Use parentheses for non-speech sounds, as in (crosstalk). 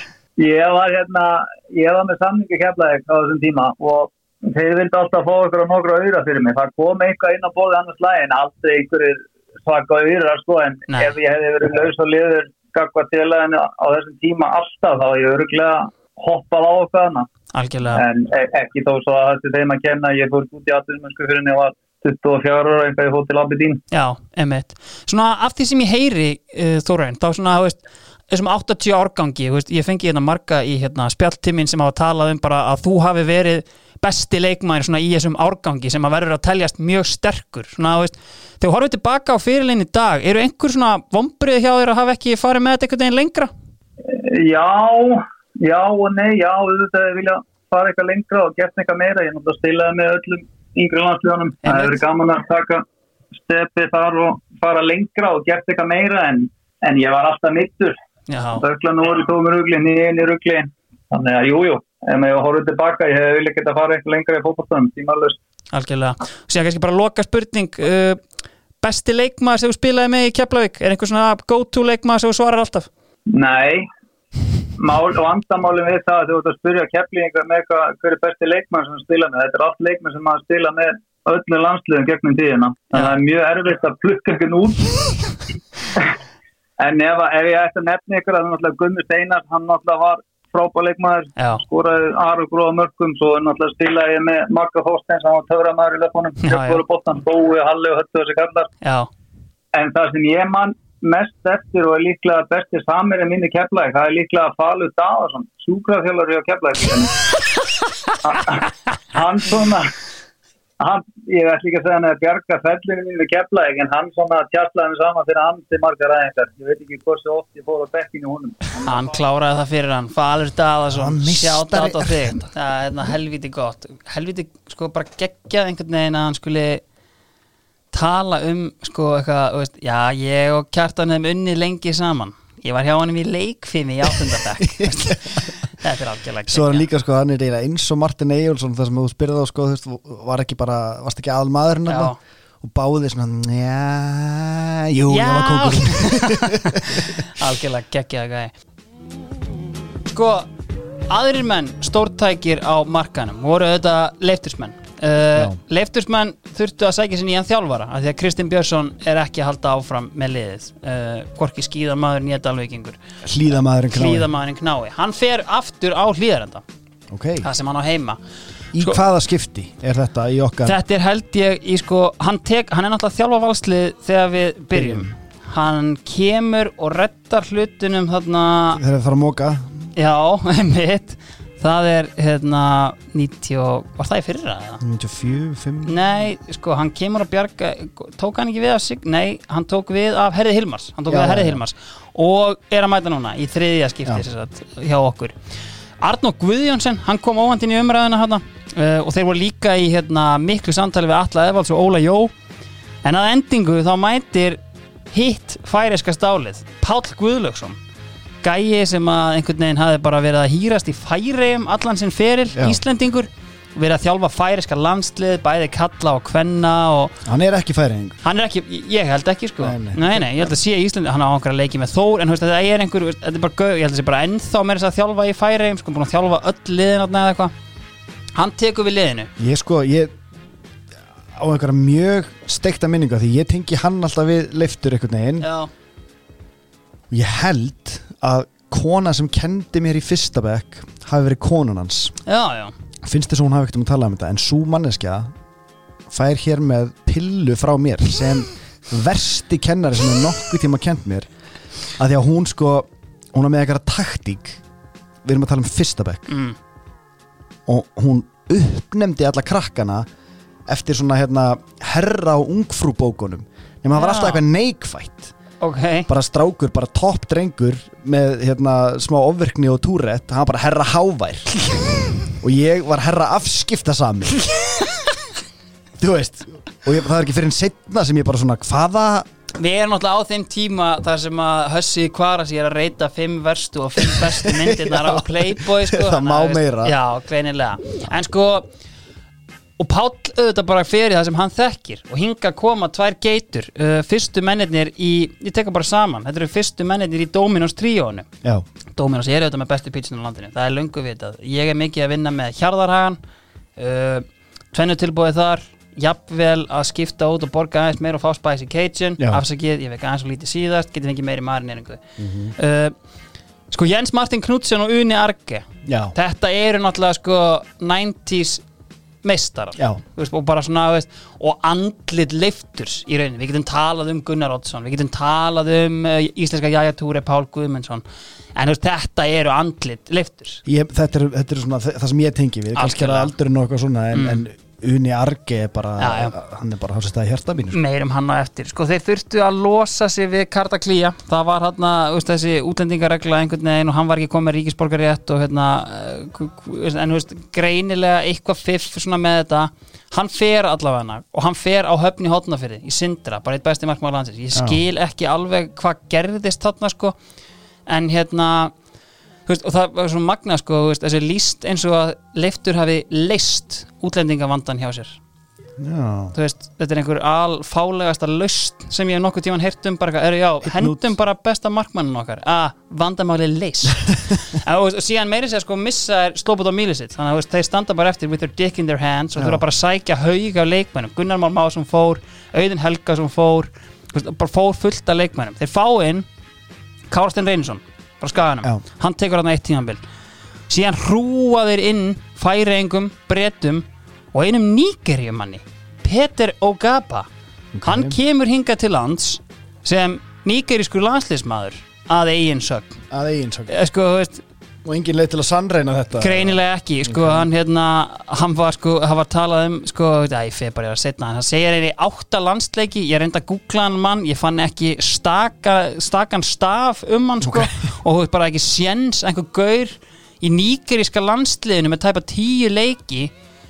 (laughs) (laughs) ég var hérna, ég var með samningi Keflæk á þessum tíma og þeir vildi alltaf fá okkur á nokkru auðra fyrir mig. Það kom eitthvað inn á bóði annars lægin, aldrei einhverjir svaka auðra sko, en Nei. ef ég hefði verið laus og liður gagvað til að á þessum tíma alltaf, þá hef ég öruglega hoppað á okkur annað. Algjörlega. En e ekki þó svo að þetta þeim að kenna, ég fór út í atvinnumönsku fyrir en ég var 24 ára eitthvað ég fór til Abedín. Já, emitt. Svona af því sem ég heyri uh, Þórainn, þá svona, þú veist þessum 80 árgangi, veist, ég fengi hérna marga í hérna, spjalltimmin sem hafa talað um bara að þú hafi verið besti leikmæður svona í þessum árgangi sem að verður að teljast mjög sterkur svona, veist, þegar þú horfið tilbaka á fyrirlegin í dag, eru einhver svona vombrið hjá þér að hafa ekki farið með þetta einhvern veginn lengra? Já, já og nei, já, auðvitað ég vilja fara eitthvað lengra og gert eitthvað meira. Ég náttúrulega stilaði með öllum yngri landsljónum. Það hefur gaman að taka stepið þar og fara lengra og gert eitthvað meira en, en ég var alltaf mittur. Já, Öglan voru tómur rugli, nýjinn í rugli. Þannig að jú, jú, ef maður horfður tilbaka, ég hef vilja geta að fara eitthvað lengra í fótballstöðum, tímalust. algjörlega. Síðan kannski bara loka spurning uh, besti leikmaður sem þú spilaði með í Keflavík er einhver svona go-to leikmaður sem þú svarar alltaf Nei, mál og andamálum við það að þú ert að spyrja keflinga með hvað, hver er besti leikmann sem spila með. Þetta er allt leikmann sem maður spila með öllu landsliðum gegnum tíðina. Þannig að það er mjög erfitt að plukka einhvern út. (laughs) en ef, ef ég ætti að nefna ykkur að náttúrulega Gunnar Steinar, hann náttúrulega var frábær leikmaður, Já. skoraði aðra gróða mörgum, svo náttúrulega spilaði ég með Magga Þorsteins, hann var töframaður í löpunum. Kjöpfóru Bóttan, Bói, Halli og Höttu þessi kallar. Já, En það sem ég mann mest eftir og er líklega besti samir en minni keflæk, það er líklega Falur Daðarsson, sjúkrafjálari á keflæk. (laughs) hann svona, hann, ég ætla ekki að segja hann að bjarga fellinu mínu keflæk, en hann svona tjaslaði mig saman fyrir hann til margar ræðingar. Ég veit ekki hversu oft ég fór á bekkinu húnum. hann kláraði það fyrir hann Falur meistari. sjátt át á þig það er hérna helviti gott helviti sko bara geggjað einhvern veginn að hann skuli tala um sko eitthvað, veist, já ég og Kjartan hefum unnið lengi saman ég var hjá hann í leikfimi í áttundardekk (laughs) (laughs) þetta er algjörlega Svo er hann líka sko, hann er eiginlega eins og Martin Eyjólfsson þar sem þú spyrði þá sko, þú veist, var ekki bara, varst ekki aðal Já. þarna? og báði svona, já, jú, Já. ég var kókur (laughs) algjörlega geggjað gæði sko aðrir menn stórtækir á markanum voru þetta leiftursmenn uh, leiftursmenn þurftu að sækja sinni í hann þjálfara af því að Kristinn Björnsson er ekki að halda áfram með liðið. Uh, hvorki skíðamaður nýja dalvíkingur Hlýðamaðurinn knái. Hann fer aftur á hlýðarenda Ok, það sem hann á heima. Í sko- hvaða skipti er þetta í okkar? Þetta er held ég í sko hann, tek, hann er náttúrulega að þjálfa valslið þegar við byrjum. hann kemur og reddar hlutunum þarna þegar það fara að móka Já, (laughs) einmitt Það er hérna 90 og, Var það í fyrra eða? 94, 5 Nei, sko, hann kemur að bjarga Tók hann ekki við af sig? Nei, hann tók við af Herði Hilmars Hann tók Já, við af já, Herði já. Hilmars Og er að mæta núna í þriðja skipti sem sagt, hjá okkur Arnó Guðjónsson, hann kom óvandinn í umræðina hérna uh, og þeir voru líka í hérna, miklu samtali við Alla Evalds og Óla Jó en að endingu þá mætir hitt færiska stálið Páll Guðlaugsson gæi sem að einhvern veginn hafi bara verið að hýrast í færiðum allan sinn feril, Já. Íslendingur. Verið að þjálfa færiska landslið bæði kalla og kvenna og Hann er ekki færing hann er ekki, ég held ekki sko. Nei, nei. nei, ég held að sé Íslandi, hann á einhverja leiki með Þór en þú veist, þetta er einhver, þetta er bara gau, ég held að sé bara ennþá meira þess að þjálfa í færiðum sko, búin að þjálfa öll liðin eða eitthvað. Hann tekur við liðinu. Ég sko, ég á einhverja mjög steikta minninga því. Ég tengi hann alltaf við leiftur einhvern veginn. Já, Ég held að kona sem kendi mér í fyrsta bekk hafi verið konun hans. Já, já. Finnst þess að hún hafi ekkert um að tala um þetta en svo manneskja fær hér með pillu frá mér sem versti kennari sem er nokkuð tíma kent mér að því að hún sko hún er með eitthvað taktík. Við erum að tala um fyrsta bekk. Mm. og hún uppnemdi alla krakkana eftir svona hérna herra og ungfrú bókunum nema það var alltaf eitthvað neikvætt ok, bara strákur, bara topp drengur með hérna smá ofvirkni og túrett. Hann bara herra hávær. (laughs) Og ég var herra afskipta sami (laughs) þú veist og ég, það er ekki fyrir en setna sem ég bara svona hvaða við erum náttúrulega á þeim tíma þar sem að Hössi Kvaras ég er að reyta fimm verstu og fimm bestu myndirnar á (laughs) Playboy sko, Það má meira. já, greinilega, en sko og Páll auðvitað bara fyrir það sem hann þekkir og hinga koma tvær geitur. Uh, fyrstu mennirnir í, ég teka bara saman þetta eru fyrstu mennirnir í Dominos tríónu Dominos er auðvitað með bestu pítsunum á landinu það er löngu vitað, ég er mikið að vinna með Hjarðarhagan uh, tvennu tilbúið þar jafnvel að skipta út og borga aðeins meira og fá spicy cajun Já. afsakið, ég vekk aðeins og lítið síðast getur fengið meiri marineringu uh, sko Jens Martin Knudsen og Uni Arge. Já, þetta eru náttúrulega sko 90s meistarar. Veist, og bara svona veist, og andlit leifturs í rauninni. Við getum talað um Gunnar Oddsson við getum talað um uh, íslenska jæjatúri Pál Guðmundsson. En veist, þetta eru andlit leifturs ég, þetta, er, þetta er svona þa- það sem ég tengi við, kannski er það og eitthvað svona en, en Uni Arge er bara Já, já. hann er bara hans að staða hjarta mínu sko. meirum hann á eftir sko þeir þurftu að losa sig við Karta Klía það var hann þessi útlendingaregla einhvern veginn og hann var ekki komið ríkisborgarétt og hérna eh, en veist greinilega eitthvað fiff svona með þetta hann fer allavega og hann fer á höfni hótnafyrði í Sindra, bara eitt besti markmaður landsins ég Já. skil ekki alveg hvað gerðist þarna sko en hérna veist, og það var svona magna sko veist, þessi líst eins og að leiftur hafi leist útlendingavandan hjá sér. Veist, þetta er einhver alfálegasta laust sem ég hef nokkuð tíman heyrt um bara, er, já, hendum bara besta markmannin okkar. Að vandamáli leist (laughs) en, og, síðan meiri segja sko missa er slóput á mílisitt, þannig að þeir standa bara eftir with their dick in their hands og þurfa bara að sækja haug af leikmennum, Gunnar Már Másson fór Auðun Helgason fór þú veist, bara fór fullt af leikmennum, þeir fá inn Kárstein Reynisson frá skaganum, Já. hann tekur hann eitt tímanbil síðan hrúa þeir inn færeingum, bretum og einum nýgerjumanni Peter Ogaba. Hann kemur hinga til lands sem nýgerískur landsliðsmaður að eigin sögn. Að eigin svo Eh, sko, veist, Og engin leið til að sannreina þetta? Greinilega ekki sko, hann hérna, hann var sko hann var talað um, sko, ég fyrir bara að setna hann. Segir einni átta landsleiki ég reynda að googla hann mann, ég fann ekki staka, stakan staf um hann sko, (laughs) og þú veist bara ekki séns einhver gaur í nýgeríska landsliðinu með tæpa tíu leiki